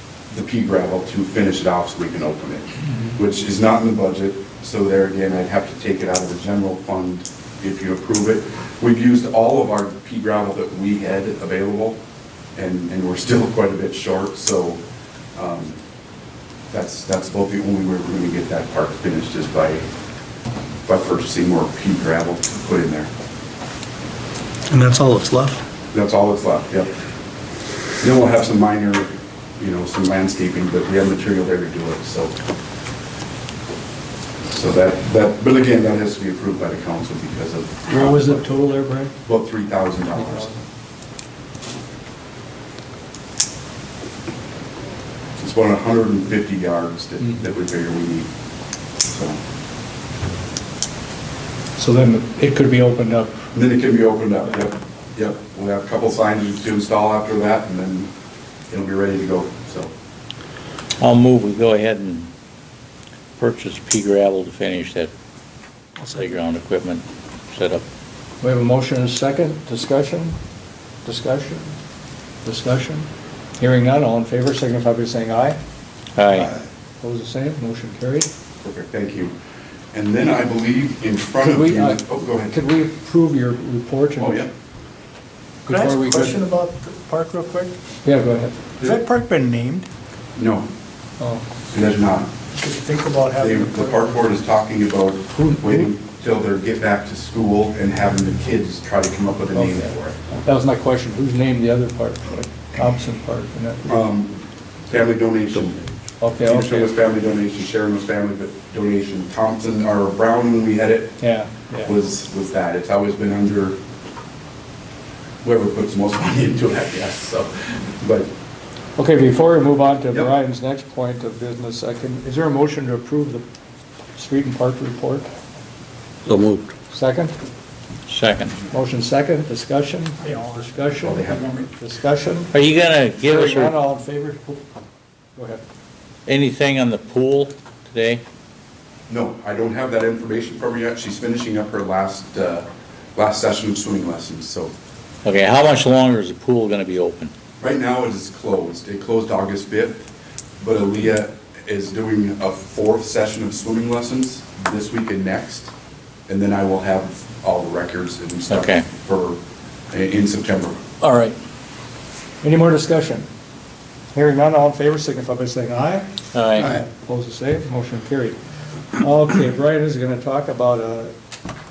the pea gravel to finish it off so we can open it, which is not in the budget, so there again, I'd have to take it out of the general fund if you approve it. We've used all of our pea gravel that we had available, and, and we're still quite a bit short, so, um, that's, that's about the only way we're gonna get that park finished is by, by purchasing more pea gravel to put in there. And that's all that's left? That's all that's left, yep. Then we'll have some minor, you know, some landscaping, but we have material there to do it, so. So that, that, but again, that has to be approved by the council because of. Where was it total there, Brian? About three thousand dollars. It's about hundred and fifty yards that, Mm-hmm. that we figure we need, so. So then it could be opened up. And then it can be opened up, yep, yep. We'll have a couple signs to install after that, and then it'll be ready to go, so. I'll move, we go ahead and purchase pea gravel to finish that playground equipment setup. We have a motion and a second, discussion, discussion, discussion. Hearing none, all in favor, signify by saying aye. Aye. Opposed, the same, motion carried. Perfect, thank you. And then I believe in front Could of we, you, uh, oh, go ahead. could we approve your report? and- Oh, yeah. Could I ask Before we a go- question about the park real quick? Yeah, go ahead. Has that park been named? No, Oh. it is not. Could you think about They- having? The park board is talking about waiting till they get back to school and having the kids try to come up with a name for it. That was my question, who's named the other park, like Thompson Park? and that- Um, Family donation. Okay, Peterson was okay, family donation, Sharon was family donation, Thompson, or Brown, when we had it, yeah, yeah. was, was that. It's always been under whoever puts most money into it, I guess, so. But Okay, before we move on to Yep. Brian's next point of business, I can, is there a motion to approve the street and park report? So moved. Second? Second. Motion second, discussion? Yeah. Oh, they have Discussion? one. Discussion? Are you gonna give us Hearing none, your- all in favor? Go ahead. anything on the pool today? No, I don't have that information from her yet. She's finishing up her last, uh, last session of swimming lessons, so Okay, how much longer is the pool gonna be open? right now it is closed. It closed August 5th, but Aaliyah is doing a fourth session of swimming lessons this week and next, and then I will have all the records and stuff Okay. for, in September. All right. Any more discussion? Hearing none, all in favor, signify by saying aye. Aye. Opposed, the same, motion carried. Okay, Brian is gonna talk about a